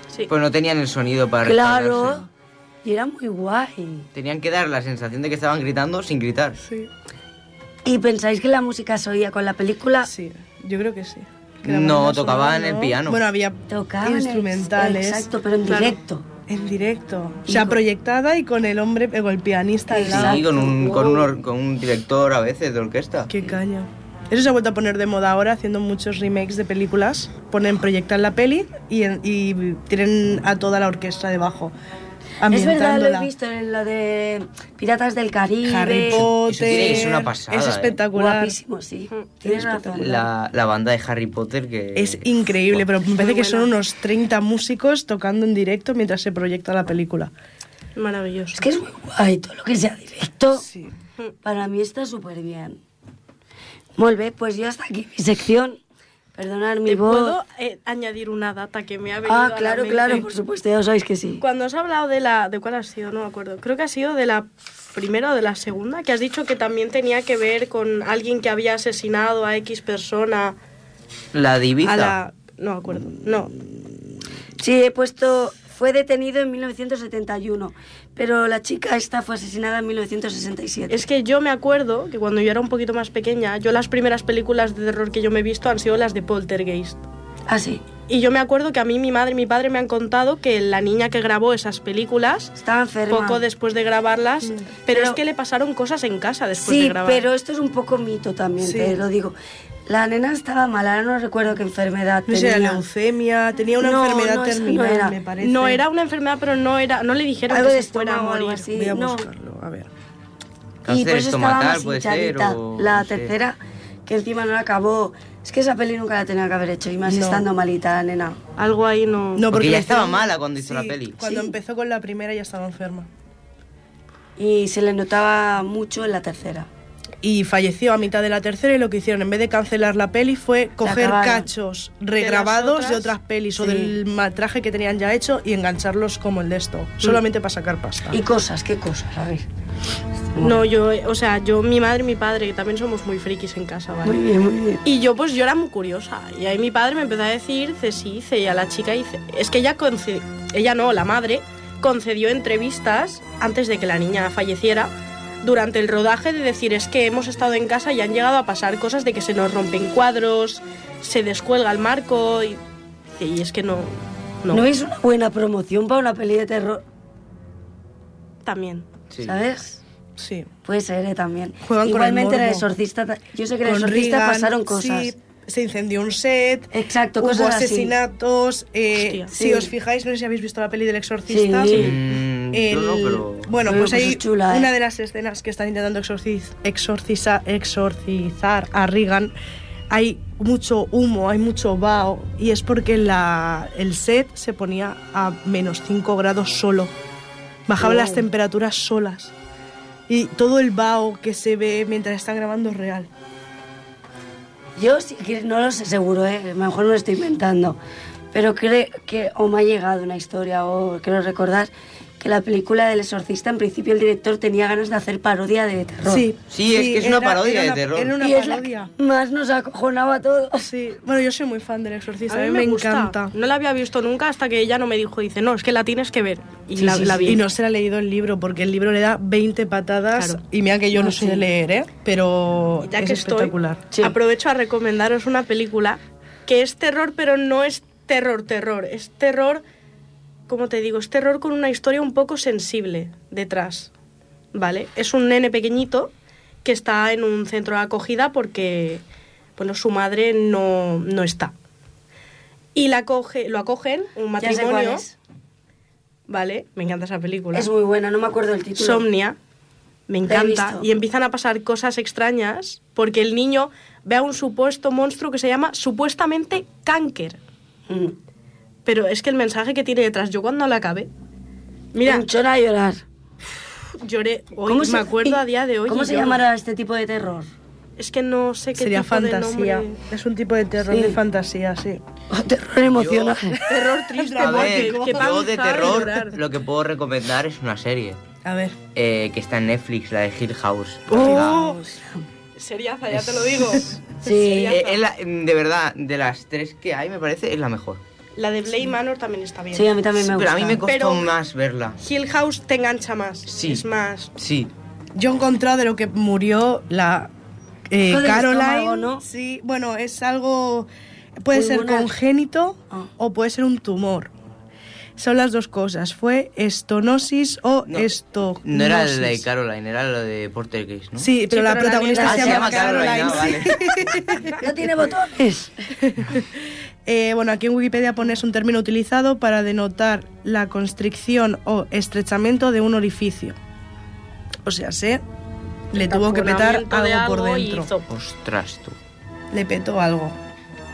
Sí. Pues no tenían el sonido para Claro. respaldarse. Y era muy guay. Tenían que dar la sensación de que estaban gritando sin gritar. Sí. ¿Y pensáis que la música se oía con la película? Sí, yo creo que sí. Ah, No, banda tocaban sonora, el piano. Bueno, había Tocaban el- instrumentales. Exacto, pero en Claro. directo. En directo. O Y sea, con- proyectada y con el hombre, eh, con el pianista al lado. Sí, con un, con, un, Wow. or- con un director a veces de orquesta. Qué caña. Eso se ha vuelto a poner de moda ahora, haciendo muchos remakes de películas. Ponen, proyectan la peli y, en- y tienen a toda la orquesta debajo. Es verdad, lo ambientándola. he visto en lo de Piratas del Caribe. Harry Potter. tiene- es una pasada, Es eh. espectacular. Guapísimo, sí. Mm, Tienes razón. La, la banda de Harry Potter que... Es increíble, pero me parece que son buena. unos 30 músicos tocando en directo mientras se proyecta la película. Maravilloso. Es que es muy guay todo lo que sea directo. Sí. Para mí está súper bien. Muy bien, pues yo hasta aquí mi sección. Perdonar mi ¿Te voz. puedo eh, añadir una data que me ha venido a ah, la claro, mente? claro, por supuesto, ya sabéis que sí. Cuando has hablado de la... ¿De cuál ha sido? No me acuerdo. Creo que ha sido de la primera o de la segunda, que has dicho que también tenía que ver con alguien que había asesinado a X persona. La de Ibiza. A la... No me acuerdo. No. Sí, he puesto. Fue detenido en 1971, pero la chica esta fue asesinada en 1967. Es que yo me acuerdo que cuando yo era un poquito más pequeña, yo las primeras películas de terror que yo me he visto han sido las de Poltergeist. Ah, sí. Y yo me acuerdo que a mí mi madre y mi padre me han contado que la niña que grabó esas películas, Estaba enferma. poco después de grabarlas, pero, es Pero- que le pasaron cosas en casa después Sí, de grabar. pero esto es un poco mito también, Sí. te lo digo. La nena estaba mala, ahora no recuerdo qué enfermedad No sé, tenía. era leucemia, tenía una No, enfermedad no, eso no terminal, era. me parece. No era una enfermedad, pero no era, no le dijeron Algo que de se fuera a estómago o algo morir. así. Voy a no. buscarlo, a ver. y Cáncer por eso estaba estomacal, más puede ser, hinchadita. o- La no sé. tercera, que encima no la acabó. Es que esa peli nunca la tenía que haber hecho, y más No. estando malita la nena. Algo ahí no. No, Porque le ya estaba hicieron- mala cuando hizo Sí, la peli. Cuando Sí. empezó con la primera ya estaba enferma. Y se le notaba mucho en la tercera. Y falleció a mitad de la tercera y lo que hicieron en vez de cancelar la peli fue coger acabaron. cachos regrabados de, otras? otras pelis o Sí. Mm. del matraje que tenían ya hecho y engancharlos como el de esto, solamente para sacar pasta. Y cosas, qué cosas, a ver. No, yo, eh, o sea, yo, mi madre y mi padre, que también somos muy frikis en casa, ¿vale? Muy bien, muy bien. Y yo pues yo era muy curiosa. Y ahí mi padre me empezó a decir, "Ce sí, ce y a la chica dice, es que ella conce- ella no, la madre concedió entrevistas antes de que la niña falleciera durante el rodaje de decir, es que hemos estado en casa y han llegado a pasar cosas de que se nos rompen cuadros, se descuelga el marco y, dice, y es que no, no, No. es una buena promoción para una peli de terror, también. Sí. ¿sabes? Sí. Puede ser eh, también. Juegan con el Igualmente el morbo. exorcista. ta- Yo sé que en el Con exorcista Reagan, pasaron cosas. sí, se incendió un set. Exacto, hubo cosas así. asesinatos. eh, Hostia. si Sí. os fijáis, no sé si habéis visto la peli del exorcista. Sí. Mm, yo El- no, pero... Bueno, Pero pues pues hay es chula, ¿eh? una de las escenas que están intentando exorciz- exorciza- exorcizar a Regan. Hay mucho humo, hay mucho vaho, y es porque la, el set se ponía a menos 5 grados solo. Bajaban Oh. las temperaturas solas. Y todo el vaho que se ve mientras están grabando es real. Yo sí que no lo sé seguro, ¿eh? a lo mejor me lo estoy inventando. Pero creo que o me ha llegado una historia o quiero recordar que la película del exorcista en principio el director tenía ganas de hacer parodia de terror. Sí, Sí, es que es una parodia era de una- terror. Era una y es la parodia. que más nos acojonaba a todos. Sí, bueno, yo soy muy fan del exorcista, a mí, me, gusta. encanta. No la había visto nunca hasta que ella no me dijo, dice, no, es que la tienes que ver. Y Sí, la, sí, la sí. vi. Y no se le ha leído el libro, porque el libro le da 20 patadas. Claro. Y mira que yo no, sé de leer, ¿eh? Pero Y ya es que estoy, espectacular. Oh, Sí. aprovecho a recomendaros una película que es terror, pero no es terror, terror. Es terror, como te digo, es terror con una historia un poco sensible detrás. ¿Vale? Es un nene pequeñito que está en un centro de acogida porque, bueno, su madre no, no está. Y la acoge, lo acogen, un Ya sé cuál matrimonio. es. ¿Vale? Me encanta esa película. Es muy buena, no me acuerdo el título. Somnia. Me encanta. visto. Y empiezan a pasar cosas extrañas porque el niño ve a un supuesto monstruo que se llama supuestamente cánker. Mm. Pero es que el mensaje que tiene detrás, yo cuando la acabé, mira, Pinchona a llorar. lloré. Hoy me acuerdo a día de hoy. ¿Cómo y se lloro. llamará este tipo de terror? Es que no sé qué Sería tipo de fantasía. nombre. Es un tipo de terror Sí. de fantasía, sí. O terror emocional. Terror triste. A porque- eh, ver, que yo panza de llorar. terror lo que puedo recomendar es una serie A ver. eh, que está en Netflix, la de Hill House. ¡Oh! Seriaza, ya te lo digo. Sí. Eh, es la- de verdad, de las tres que hay, me parece, es la mejor. La de Blade Manor también está bien. Sí, a mí también me Pero gusta. a mí me costó Pero- más verla. Hill House te engancha más. Sí. Es más. Sí, Yo he encontrado de lo que murió la eh, Lo del Caroline. estómago, ¿no? Sí, bueno, es algo. Puede ser Pulmonar. congénito Ah. o puede ser un tumor. Son las dos cosas. Fue estonosis o No, esto. no era la de Caroline, era la de Porter Case, ¿no? Sí, pero Sí, la pero la protagonista Ah, niña- se, llama Caroline. ah, sí. vale. No tiene botones. Eh, bueno, aquí en Wikipedia pones un término utilizado para denotar la constricción o estrechamiento de un orificio. O sea, se le tuvo que petar algo, Taponamiento de por algo y dentro. hizo- Ostras, tú. Le petó algo.